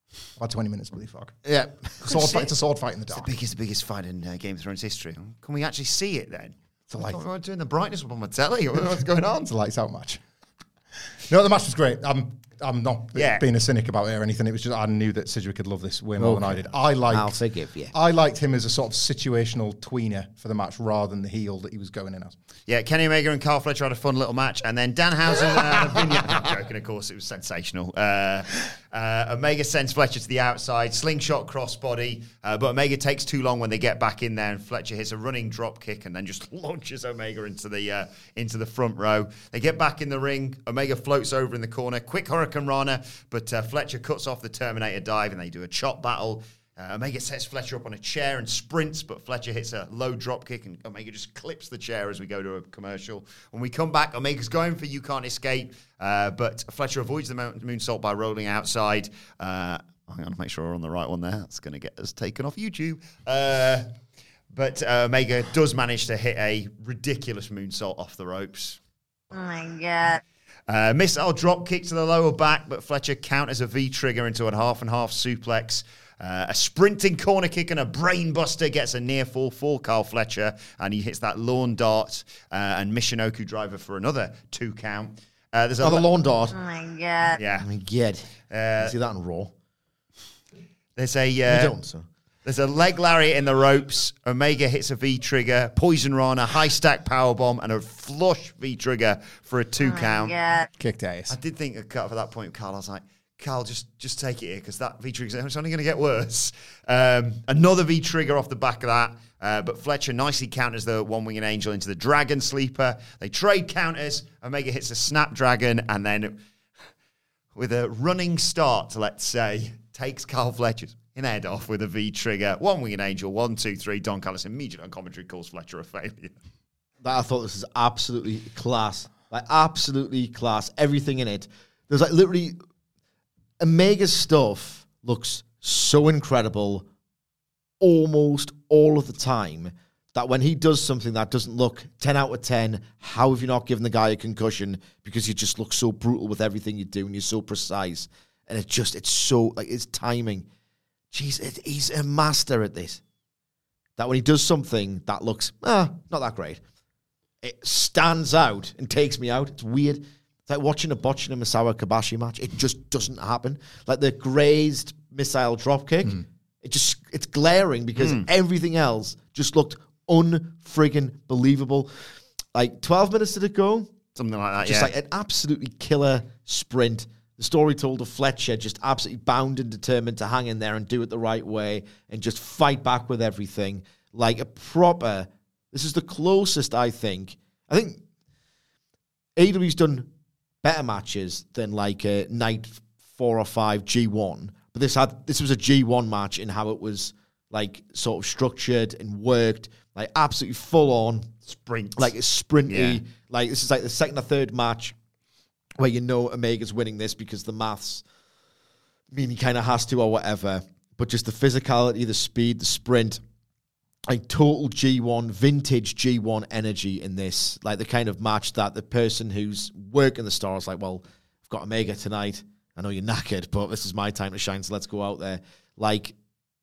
About twenty minutes blue fuck. Yeah. Sword fight. It's a sword fight in the The dark. biggest, biggest fight in uh, Game of Thrones history. Can we actually see it then? So like I'm doing the brightness up on my telly. What's going on? It's a lights out match. No, the match was great. I'm I'm not Yeah. being a cynic about it or anything. It was just I knew that Sidgwick could love this way more than I did. I liked I'll forgive you. I liked him as a sort of situational tweener for the match rather than the heel that he was going in as. Yeah, Kenny Omega and Carl Fletcher had a fun little match, and then Danhausen. Uh, I'm joking, of course, it was sensational. Uh, uh, Omega sends Fletcher to the outside, slingshot crossbody, uh, but Omega takes too long when they get back in there, and Fletcher hits a running drop kick and then just launches Omega into the uh, into the front row. They get back in the ring. Omega floats over in the corner, quick Hurricanrana, but uh, Fletcher cuts off the Terminator dive, and they do a chop battle. Uh, Omega sets Fletcher up on a chair and sprints, but Fletcher hits a low drop kick, and Omega just clips the chair as we go to a commercial. When we come back, Omega's going for You Can't Escape, uh, but Fletcher avoids the moonsault by rolling outside. Uh, hang on, to make sure we're on the right one there. That's going to get us taken off YouTube. Uh, but uh, Omega does manage to hit a ridiculous moonsault off the ropes. Oh my god. Uh, missile drop kick to the lower back, but Fletcher counters a V trigger into a half and half suplex. Uh, a sprinting corner kick and a brain buster gets a near fall for Carl Fletcher, and he hits that lawn dart uh, and Michinoku driver for another two count. Uh, there's another Oh, the le- lawn dart. Oh my god. Yeah, I mean, good. Uh, see that in Raw? there's a you uh, don't, so. There's a leg lariat in the ropes. Omega hits a V trigger, poison rana, high stack power bomb, and a flush V trigger for a two count. God. Kicked ass. I did think at at that point, Carl, I was like, Carl, just just take it here because that V trigger is only going to get worse. Um, another V trigger off the back of that, uh, but Fletcher nicely counters the one winged angel into the dragon sleeper. They trade counters. Omega hits a snapdragon, and then with a running start, let's say, takes Carl Fletcher's in head off with a V trigger. One winged angel, one, two, three. Don Callis immediate on commentary calls Fletcher a failure. That I thought this is absolutely class. Like absolutely class. Everything in it. There's like literally Omega's stuff looks so incredible almost all of the time that when he does something that doesn't look 10 out of 10, how have you not given the guy a concussion? Because you just look so brutal with everything you do and you're so precise. And it just, it's so, like, it's timing. Jeez, he's a master at this. That when he does something that looks, ah, not that great, it stands out and takes me out. It's weird. It's like watching a botching a Misawa Kobashi match. It just doesn't happen. Like the grazed missile drop kick, it just it's glaring because everything else just looked unfriggin' believable. Like 12 minutes did it go? Something like that, Just yeah. like an absolutely killer sprint. The story told of Fletcher just absolutely bound and determined to hang in there and do it the right way and just fight back with everything. Like a proper, this is the closest I think. I think AEW's done better matches than like a night four or five G1, but this had this was a G1 match in how it was like sort of structured and worked, like absolutely full on Sprint. like it's sprinty. Yeah. Like this is like the second or third match where you know Omega's winning this because the maths mean he kind of has to or whatever. But just the physicality, the speed, the sprint, like total G1, vintage G1 energy in this. Like the kind of match that the person who's working the stars, like, well, I've got Omega tonight. I know you're knackered, but this is my time to shine, so let's go out there. Like,